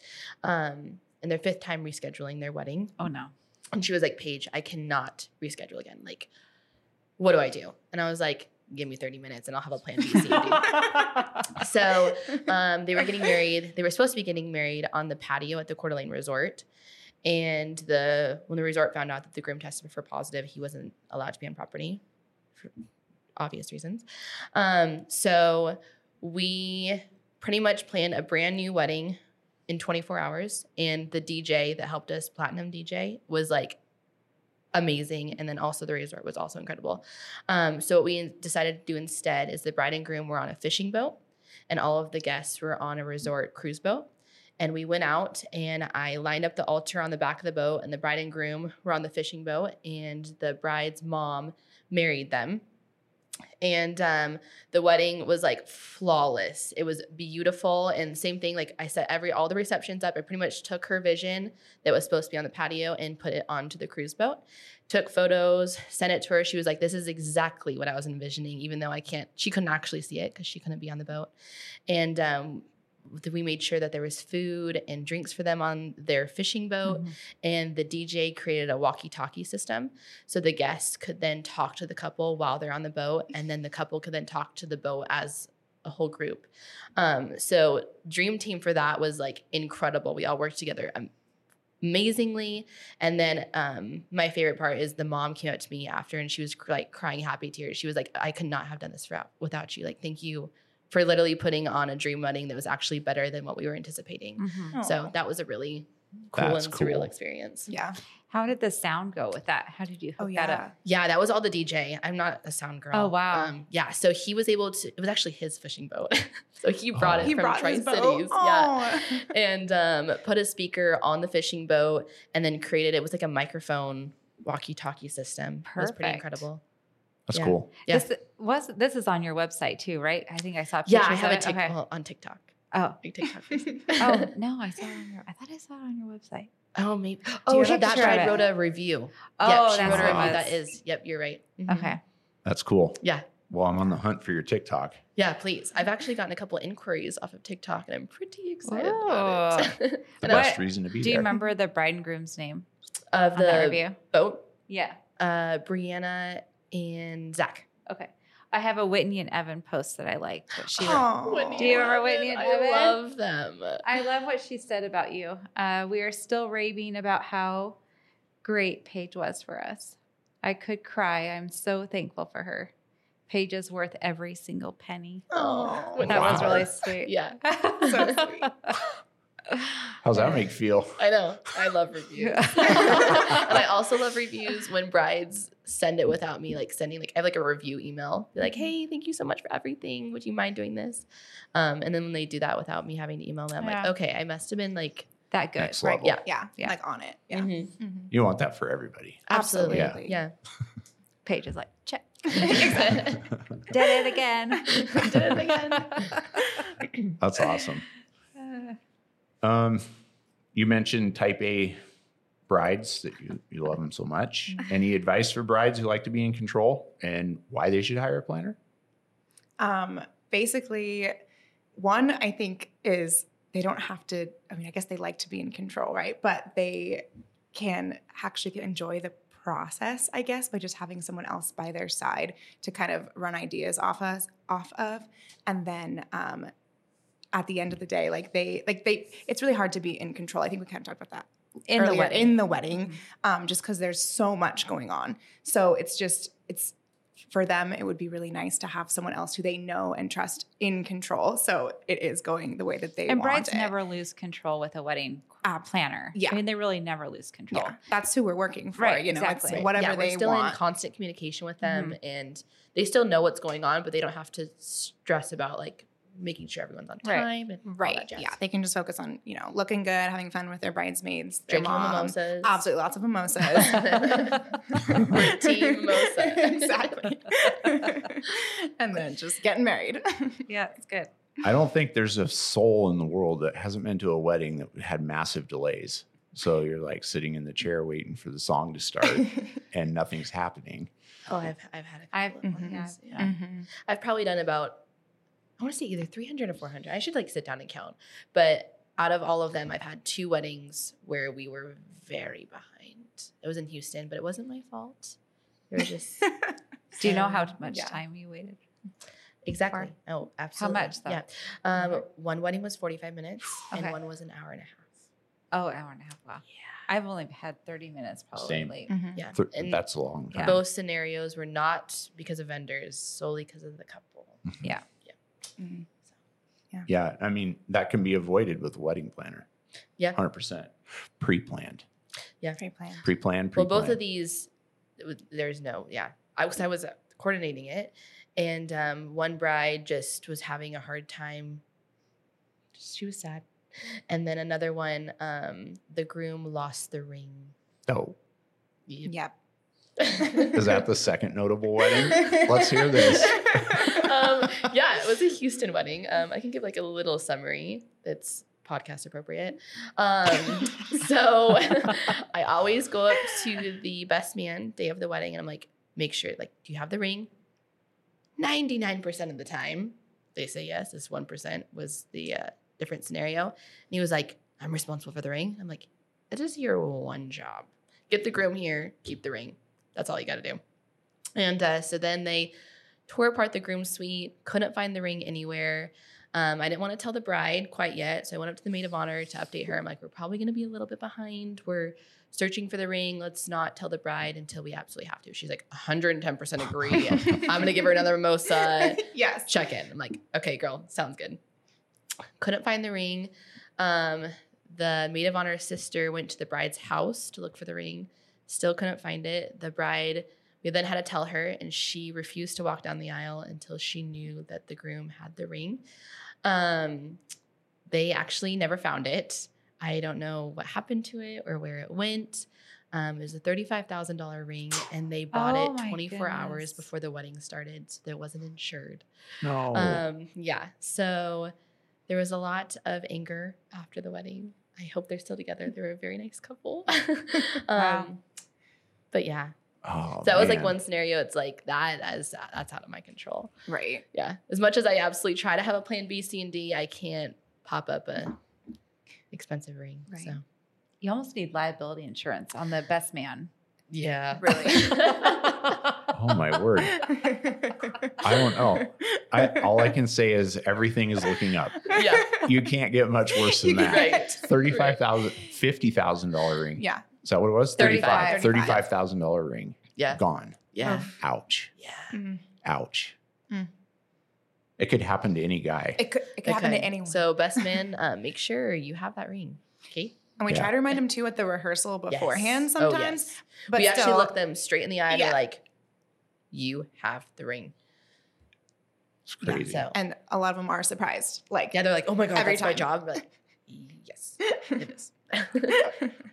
um, and their fifth time rescheduling their wedding. oh no. And she was like, "Paige, I cannot reschedule again. Like, what do I do?" And I was like, "Give me 30 minutes, and I'll have a plan B, C, and D." so um, they were getting married. They were supposed to be getting married on the patio at the Coeur d'Alene Resort. And the when the resort found out that the groom tested for positive, he wasn't allowed to be on property for obvious reasons. Um, so we pretty much planned a brand new wedding in 24 hours. And the DJ that helped us, Platinum DJ, was like amazing. And then also the resort was also incredible. Um, so what we decided to do instead is the bride and groom were on a fishing boat, and all of the guests were on a resort cruise boat. And we went out and I lined up the altar on the back of the boat, and the bride and groom were on the fishing boat, and the bride's mom married them. And um, the wedding was like flawless. It was beautiful. And same thing, like I set every all the receptions up. I pretty much took her vision that was supposed to be on the patio and put it onto the cruise boat. Took photos, sent it to her. She was like, "This is exactly what I was envisioning," even though I can't. She couldn't actually see it because she couldn't be on the boat. And um, we made sure that there was food and drinks for them on their fishing boat Mhm. and the DJ created a walkie-talkie system so the guests could then talk to the couple while they're on the boat and then the couple could then talk to the boat as a whole group. Um, so dream team for that was like incredible. We all worked together amazingly. And then um, my favorite part is the mom came up to me after and she was like crying happy tears. She was like, I could not have done this for, without you. Like, thank you for literally putting on a dream wedding that was actually better than what we were anticipating. Mhm. So that was a really cool That's and surreal cool. experience. yeah. How did the sound go with that? How did you hook Oh that yeah. up? Yeah, that was all the DJ. I'm not a sound girl. Oh, wow. Um, yeah, so he was able to. It was actually his fishing boat, so he brought Oh. it He from Tri Cities. boat. Yeah, and um, put a speaker on the fishing boat, and then created it was like a microphone walkie-talkie system. It was pretty incredible. That's Yeah. cool. Yeah. This was this is on your website too, right? I think I saw. Yeah, I have a of it. tic- Okay. well, on TikTok. Oh, Like TikTok. Oh no, I saw it on your. I thought I saw it on your website. oh, maybe. Oh, have she, a that bride wrote a review. Oh, yep, she that's wrote a review. That was. is. Yep, you're right. Mhm. Okay. That's cool. Yeah. Well, I'm on the hunt for your TikTok. Yeah, please. I've actually gotten a couple inquiries off of TikTok, and I'm pretty excited about it. The What- best reason to be Do you remember the bride and groom's name of the review? boat, Yeah. uh, Brianna and Zach. Okay. I have a Whitney and Evan post that I like. What she wrote. Aw. Do you remember Whitney and I Evan? love them. I love what she said about you. Uh, we are still raving about how great Paige was for us. I could cry. I'm so thankful for her. Paige is worth every single penny. Aw. That was really sweet. Yeah, So sweet. How's that make you feel? I know. I love reviews. And I also love reviews when brides send it without me like sending like I have like a review email. Be like, hey, thank you so much for everything. Would you mind doing this? Um, and then when they do that without me having to email them, I'm Yeah. like, okay, I must have been like that good. Next right? Yeah. Yeah, Yeah. like on it. Yeah. mhm. Mhm. You want that for everybody. absolutely. Absolutely. Yeah. Paige is like, check. Did it again. Did it again. That's awesome. Um, you mentioned type A brides that you, you love them so much. Any advice for brides who like to be in control and why they should hire a planner? Um, basically, one I think is they don't have to. I mean, I guess they like to be in control, right? But they can actually enjoy the process, I guess, by just having someone else by their side to kind of run ideas off us off of, and then um, at the end of the day, like they like they, it's really hard to be in control. I think we kind of talked about that in the wedding. in the wedding, um, just because there's so much going on. So it's just it's for them. It would be really nice to have someone else who they know and trust in control. So it is going the way that they want. and brides it. never lose control with a wedding Ah, planner. yeah. I mean, they really never lose control. Yeah, that's who we're working for. Right, you know, exactly. it's whatever yeah, they we're still want. in constant communication with them and they still know what's going on, but they don't have to stress about like making sure everyone's on Right. time Right. all right. that. Yeah, they can just focus on you know looking good, having fun with their bridesmaids, their Drinking mom. mimosas. Absolutely, lots of mimosas. We're team mimosa. exactly. and then just getting married. Yeah, it's good. I don't think there's a soul in the world that hasn't been to a wedding that had massive delays. So you're like sitting in the chair waiting for the song to start and nothing's happening. Oh, I've I've had a I've- couple of Mhm. ones. Yeah. Mhm. I've probably done about I want to say either 300 or 400. I should like sit down and count. But out of all of them, I've had two weddings where we were very behind. It was in Houston, but it wasn't my fault. It was just Do you know how much Yeah. time you waited? exactly. Oh, absolutely. How much, though? Yeah. Um, one wedding was 45 minutes, Okay. and one was an hour and a half. Oh, hour and a half. Wow. Yeah. I've only had 30 minutes probably Same. late. Mhm. Yeah. Th- and That's a long time. both scenarios were not because of vendors, solely because of the couple. Mhm. Yeah, I mean that can be avoided with a wedding planner. Yeah. 100%. Pre planned. Yeah. Pre-planned. Pre planned. Well, both of these, there's no, yeah. I was, I was uh, coordinating it, and um, one bride just was having a hard time. She was sad, and then another one, um, the groom lost the ring. Oh, Yep. is that the second notable wedding? Let's hear this. um, yeah, it was a Houston wedding. Um, I can give like a little summary that's podcast appropriate. Um, so I always go up to the best man day of the wedding and I'm like, make sure, like, do you have the ring? 99% of the time, they say yes. This 1% was the uh, different scenario. And he was like, I'm responsible for the ring. I'm like, that is your one job. Get the groom here, keep the ring. That's all you got to do. And uh, so then they tore apart the groom suite, couldn't find the ring anywhere. Um, I didn't want to tell the bride quite yet. So I went up to the maid of honor to update her. I'm like, we're probably going to be a little bit behind. We're searching for the ring. Let's not tell the bride until we absolutely have to. She's like, 110% agree. I'm going to give her another mimosa yes. check in. I'm like, okay, girl, sounds good. Couldn't find the ring. Um, the maid of honor sister went to the bride's house to look for the ring. Still couldn't find it. The bride, we then had to tell her, and she refused to walk down the aisle until she knew that the groom had the ring. Um, they actually never found it. I don't know what happened to it or where it went. Um, it was a thirty-five thousand dollar ring, and they bought Oh it my twenty-four hours before the wedding started, so it wasn't insured. No. Um, yeah. So there was a lot of anger after the wedding. I hope they're still together. They were a very nice couple. um, Wow. But yeah, oh, so that was like one scenario. It's like that as that's out of my control. Right. Yeah. As much as I absolutely try to have a plan B, C, and D, I can't pop up a expensive ring. Right. So You almost need liability insurance on the best man. yeah. Really. Oh, my word. I don't know. I, all I can say is everything is looking up. yeah. You can't get much worse than that. Right. Thirty-five thousand, fifty thousand dollar ring. yeah. Is that what it was? 35. Thirty-five thousand dollar ring. Yeah. Gone. Yeah. Ouch. Yeah. Mhm. Ouch. Mm. It could happen to any guy. It could, it could happen to anyone. So best man, uh, make sure you have that ring. Okay. and we Yeah. try to remind them too at the rehearsal beforehand Yes. sometimes. Oh, yes. But we still, actually look them straight in the eye. Yeah. They're like, "You have the ring." It's Yeah, crazy. so and a lot of them are surprised. Like, yeah, they're like, "Oh my god, Every that's my job." Like, yes, it is.